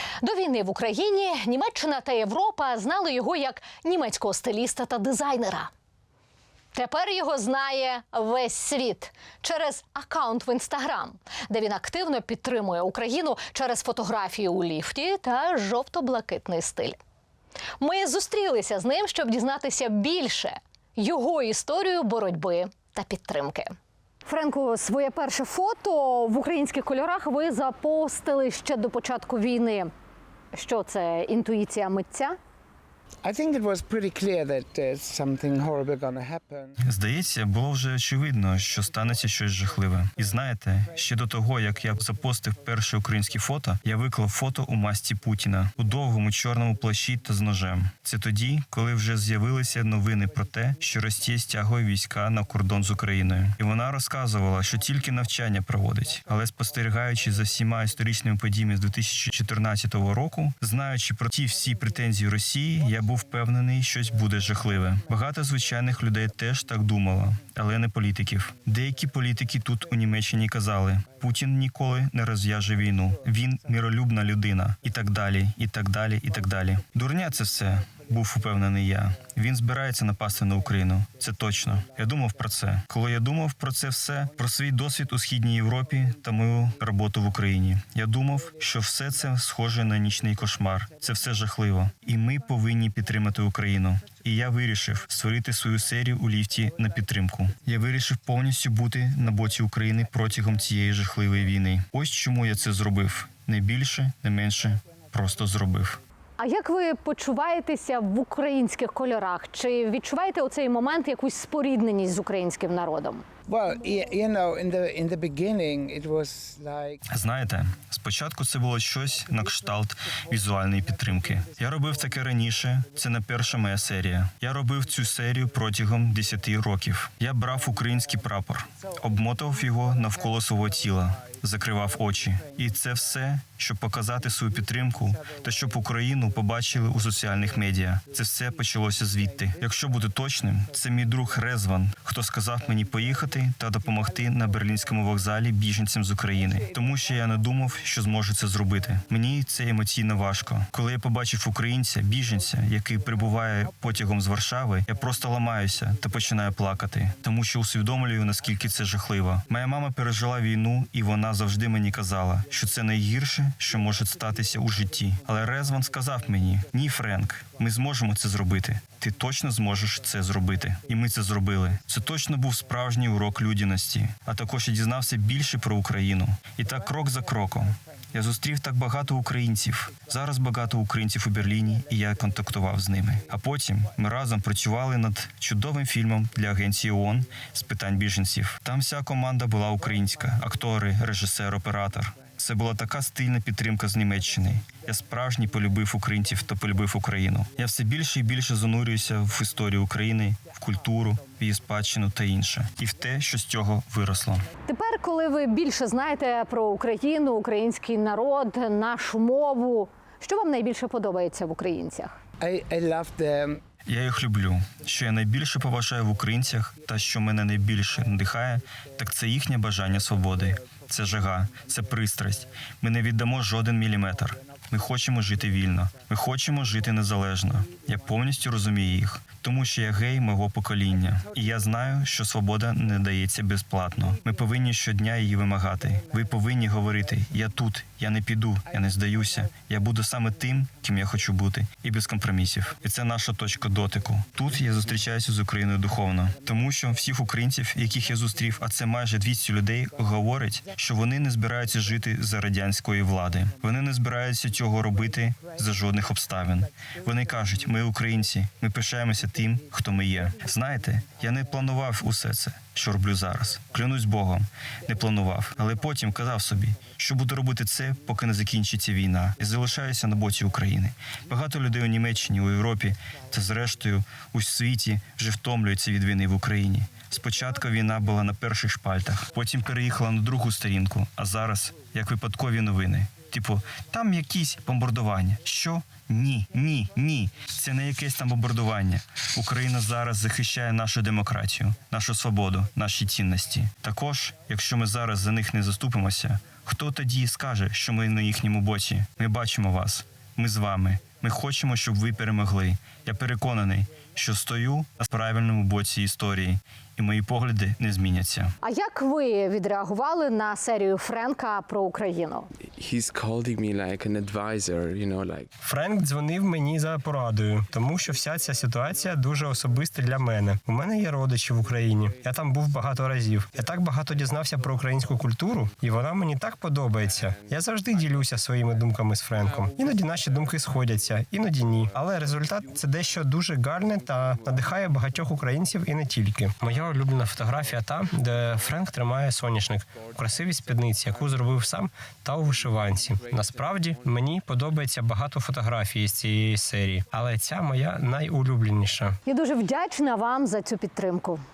До війни в Україні Німеччина та Європа знали його як німецького стиліста та дизайнера. Тепер його знає весь світ через аккаунт в інстаграм, де він активно підтримує Україну через фотографії у ліфті та жовто-блакитний стиль. Ми зустрілися з ним, щоб дізнатися більше його історію боротьби та підтримки. Френку, своє перше фото в українських кольорах ви запостили ще до початку війни. Що це інтуїція митця? Здається, було вже очевидно, що станеться щось жахливе. І знаєте, ще до того, як я запостив перше українське фото, я виклав фото у масті Путіна у довгому чорному плащі та з ножем. Це тоді, коли вже з'явилися новини про те, що Росія стягує війська на кордон з Україною, і вона розказувала, що тільки навчання проводить, але спостерігаючи за всіма історичними подіями з 2014 року, знаючи про ті всі претензії Росії, я був впевнений, щось буде жахливе. Багато звичайних людей теж так думало, але не політиків. Деякі політики тут у Німеччині казали: Путін ніколи не розв'яже війну. Він міролюбна людина, і так далі, і так далі, і так далі. Дурня це все. Був упевнений я. Він збирається напасти на Україну. Це точно. Я думав про це. Коли я думав про це все, про свій досвід у східній Європі та мою роботу в Україні. Я думав, що все це схоже на нічний кошмар. Це все жахливо, і ми повинні підтримати Україну. І я вирішив створити свою серію у ліфті на підтримку. Я вирішив повністю бути на боці України протягом цієї жахливої війни. Ось чому я це зробив. Не більше, не менше, просто зробив. А як ви почуваєтеся в українських кольорах? Чи відчуваєте у цей момент якусь спорідненість з українським народом? Знаєте, спочатку це було щось на кшталт візуальної підтримки. Я робив таке раніше. Це не перша моя серія. Я робив цю серію протягом 10 років. Я брав український прапор, обмотав його навколо свого тіла, закривав очі, і це все, щоб показати свою підтримку та щоб Україну побачили у соціальних медіа. Це все почалося звідти. Якщо бути точним, це мій друг Резван, хто сказав мені поїхати та допомогти на берлінському вокзалі біженцям з України, тому що я не думав, що зможу це зробити. Мені це емоційно важко. Коли я побачив українця, біженця, який прибуває потягом з Варшави, я просто ламаюся та починаю плакати, тому що усвідомлюю наскільки це жахливо. Моя мама пережила війну, і вона завжди мені казала, що це найгірше, що може статися у житті. Але Резван сказав мені: ні, Френк, ми зможемо це зробити. Ти точно зможеш це зробити, і ми це зробили. Це точно був справжній урок людяності. А також я дізнався більше про Україну. І так крок за кроком. Я зустрів так багато українців. Зараз багато українців у Берліні, і я контактував з ними. А потім ми разом працювали над чудовим фільмом для агенції ООН з питань біженців. Там вся команда була українська: актори, режисер, оператор. Це була така стильна підтримка з Німеччини. Я справжній полюбив українців та полюбив Україну. Я все більше і більше занурююся в історію України, в культуру, в її спадщину та інше, і в те, що з цього виросло. Тепер, коли ви більше знаєте про Україну, український народ, нашу мову, що вам найбільше подобається в українцях? I I love the Я їх люблю. Що я найбільше поважаю в українцях, та що мене найбільше надихає, так це їхнє бажання свободи. Це жага, це пристрасть. Ми не віддамо жоден міліметр. Ми хочемо жити вільно. Ми хочемо жити незалежно. Я повністю розумію їх, тому що я гей мого покоління, і я знаю, що свобода не дається безплатно. Ми повинні щодня її вимагати. Ви повинні говорити: я тут, я не піду, я не здаюся. Я буду саме тим, ким я хочу бути, і без компромісів. І це наша точка дотику. Тут я зустрічаюся з Україною духовно, тому що всіх українців, яких я зустрів, а це майже 200 людей, говорять, що вони не збираються жити за радянської влади. Вони не збираються цього робити за жодних обставин. Вони кажуть: ми українці, ми пишаємося тим, хто ми є. Знаєте, я не планував усе це, що роблю зараз. Клянусь Богом, не планував, але потім казав собі, що буду робити це, поки не закінчиться війна, і залишаюся на боці України. Багато людей у Німеччині, у Європі та зрештою у світі вже втомлюються від війни в Україні. Спочатку війна була на перших шпальтах, потім переїхала на другу сторінку, а зараз як випадкові новини. Типу, там якісь бомбардування. Що? Ні, ні, ні. Це не якесь там бомбардування. Україна зараз захищає нашу демократію, нашу свободу, наші цінності. Також, якщо ми зараз за них не заступимося, хто тоді скаже, що ми на їхньому боці? Ми бачимо вас. Ми з вами. Ми хочемо, щоб ви перемогли. Я переконаний, що стою на правильному боці історії, і мої погляди не зміняться. А як ви відреагували на серію Френка про Україну? he's calling me like an advisor, you know, like Френк дзвонив мені за порадою, тому що вся ця ситуація дуже особиста для мене. У мене є родичі в Україні. Я там був багато разів. Я так багато дізнався про українську культуру, і вона мені так подобається. Я завжди ділюся своїми думками з Френком. Іноді наші думки сходяться, іноді ні. Але результат це дещо дуже гарне та надихає багатьох українців і не тільки. Моя улюблена фотографія та де Френк тримає соняшник у красивій спідниці, яку зробив сам та у вишиванці. Насправді мені подобається багато фотографій з цієї серії, але ця моя найулюбленіша. Я дуже вдячна вам за цю підтримку.